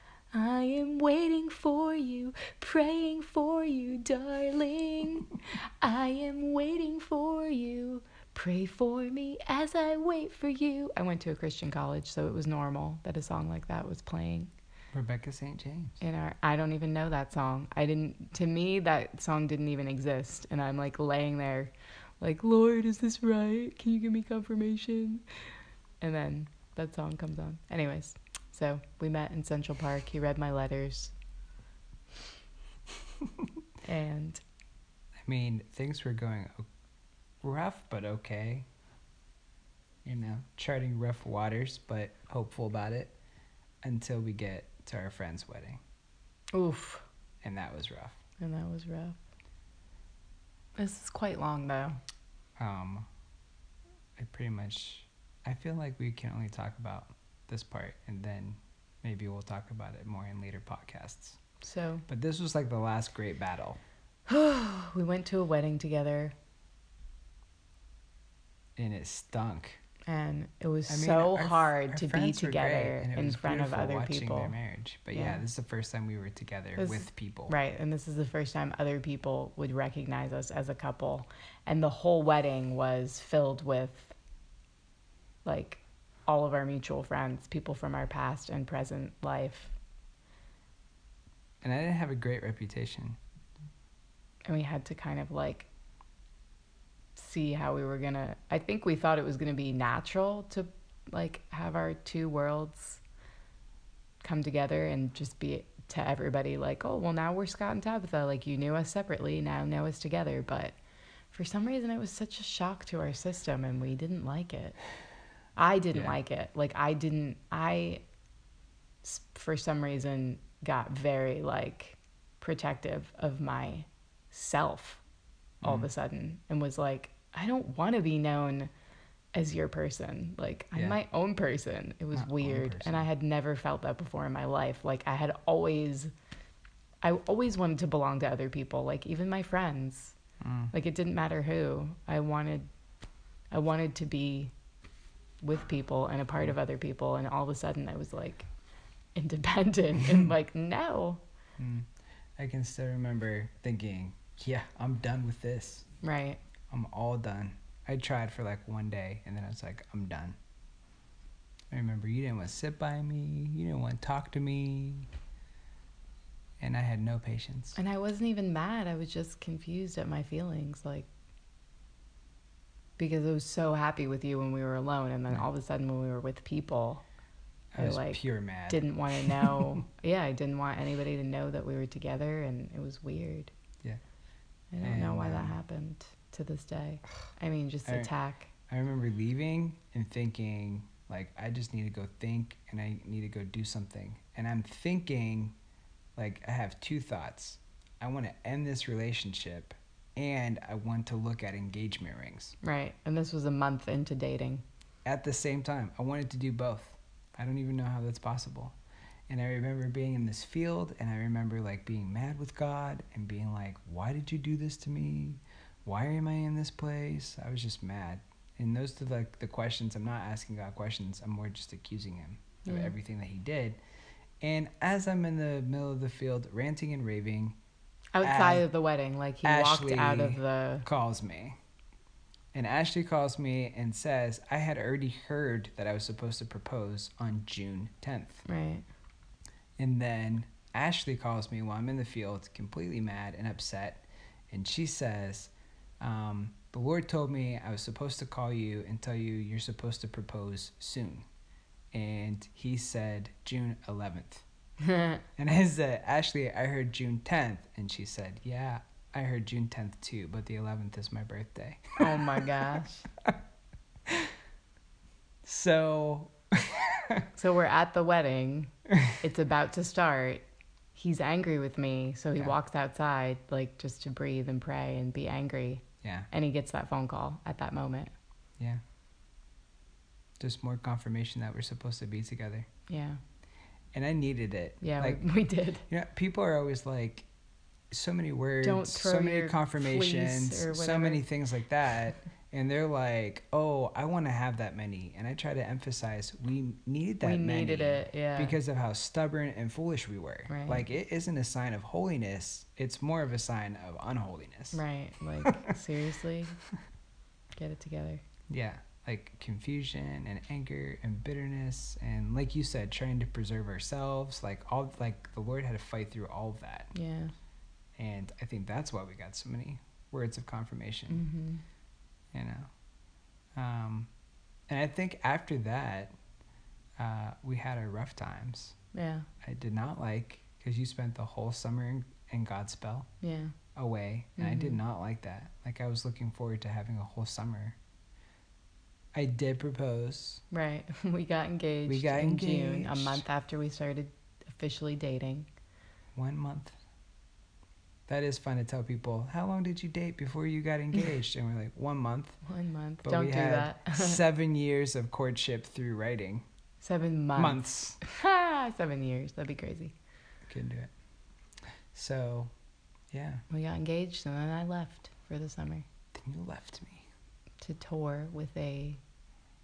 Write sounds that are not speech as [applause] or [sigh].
I am waiting for you, praying for you, darling. I am waiting for you. Pray for me as I wait for you. I went to a Christian college, so it was normal that a song like that was playing Rebecca St. James. in our I don't even know that song. I didn't to me that song didn't even exist and I'm like laying there like, "Lord, is this right? Can you give me confirmation?" And then that song comes on. Anyways, so we met in Central Park. He read my letters. and I mean, things were going o- rough, but okay. You know, charting rough waters, but hopeful about it until we get to our friend's wedding. oof, And that was rough. and that was rough. This is quite long though. Um, I pretty much, I feel like we can only talk about this part and then maybe we'll talk about it more in later podcasts. So, But this was like the last great battle we went to a wedding together and it stunk. and it was I mean, so our f- hard our to be friends were great, together and it in was front of beautiful other watching people Their marriage, but yeah. Yeah. this is the first time we were together This is- with people. right and this is the first time other people would recognize us as a couple and the whole wedding was filled with like all of our mutual friends people from our past and present life And I didn't have a great reputation. and we had to kind of like see how we were gonna i think we thought it was gonna be natural to like have our two worlds come together and just be to everybody like oh well now we're scott and tabitha like you knew us separately now know us together but for some reason it was such a shock to our system and we didn't like it i didn't Yeah. like it like i didn't i s- for some reason got very like protective of my self all of Mm-hmm. a sudden and was like i don't want to be known as your person like i'm Yeah. my own person it was My own weird person. and i had never felt that before in my life like i had always i always wanted to belong to other people like even my friends Mm. like it didn't matter who i wanted i wanted to be with people and a part of other people and all of a sudden i was like [laughs] independent [laughs] and like no Mm. I can still remember thinking, yeah, I'm done with this. right I'm all done. I tried for like one day and then I was like, I'm done. I remember you didn't want to sit by me, you didn't want to talk to me. And I had no patience. and i wasn't even mad i was just confused at my feelings like because i was so happy with you when we were alone and then all of a sudden when we were with people I I, was like, pure mad. didn't want to [laughs] know yeah i didn't want anybody to know that we were together and it was weird Yeah. i don't know And, why that um, [sighs] happened to this day i mean just I- attack I remember leaving and thinking, Like I just need to go think and I need to go do something. And I'm thinking like I have two thoughts. I want to end this relationship and I want to look at engagement rings. Right. And this was a month into dating. At the same time, I wanted to do both. I don't even know how that's possible. And I remember being in this field and I remember like being mad with God and being like, why did you do this to me? Why am I in this place? I was just mad. And those are like the questions. I'm not asking God questions. I'm more just accusing him of Yeah. everything that he did. And as I'm in the middle of the field ranting and raving, Outside Ash- of the wedding, like he Ashley- walked out of the calls me. And Ashley calls me and says, I had already heard that I was supposed to propose on June 10th. right. [laughs] And then Ashley calls me while I'm in the field, completely mad and upset. And she says, um, The Lord told me I was supposed to call you and tell you you're supposed to propose soon. And he said, June 11th. And I said, Ashley, I heard June 10th. And she said, Yeah, I heard June 10th too, but the 11th is my birthday. oh my gosh. So, So we're at the [laughs] wedding. It's about to start. He's angry with me, so he Yeah. walks outside like just to breathe and pray and be angry. yeah, And he gets that phone call at that moment. yeah. Just more confirmation that we're supposed to be together. Yeah. And I needed it. Yeah, Like, we, we did. you know, people are always like, so many words, Don't so throw many your fleece or confirmations, so many whatever. things [laughs] like that. And they're like, oh, I want to have that many. And I try to emphasize we need that we many. needed it. Yeah. because of how stubborn and foolish we were. Right. Like it isn't a sign of holiness; it's more of a sign of unholiness. [laughs] right. Like seriously. Get it together. Yeah, like confusion and anger and bitterness and, like you said, trying to preserve ourselves. Like all, like the Lord had to fight through all of that, Yeah. and I think that's why we got so many words of confirmation. Mhm. You know, um, and I think after that, uh, we had our rough times. Yeah. I did not like because you spent the whole summer in, in God's spell. Yeah. away and I did Mhm. not like that. Like I was looking forward to having a whole summer. I did propose. Right. [laughs] We got engaged We got in June, a engaged. month after we started officially dating. One month. That is fun to tell people. How long did you date before you got engaged? and we're like, one month. One month. But Don't we do had that. seven years of courtship through writing. Seven months. Months. Ha! Seven years. That'd be crazy. Couldn't do it. So, yeah. We got engaged and then I left for the summer Then you left me. to tour with a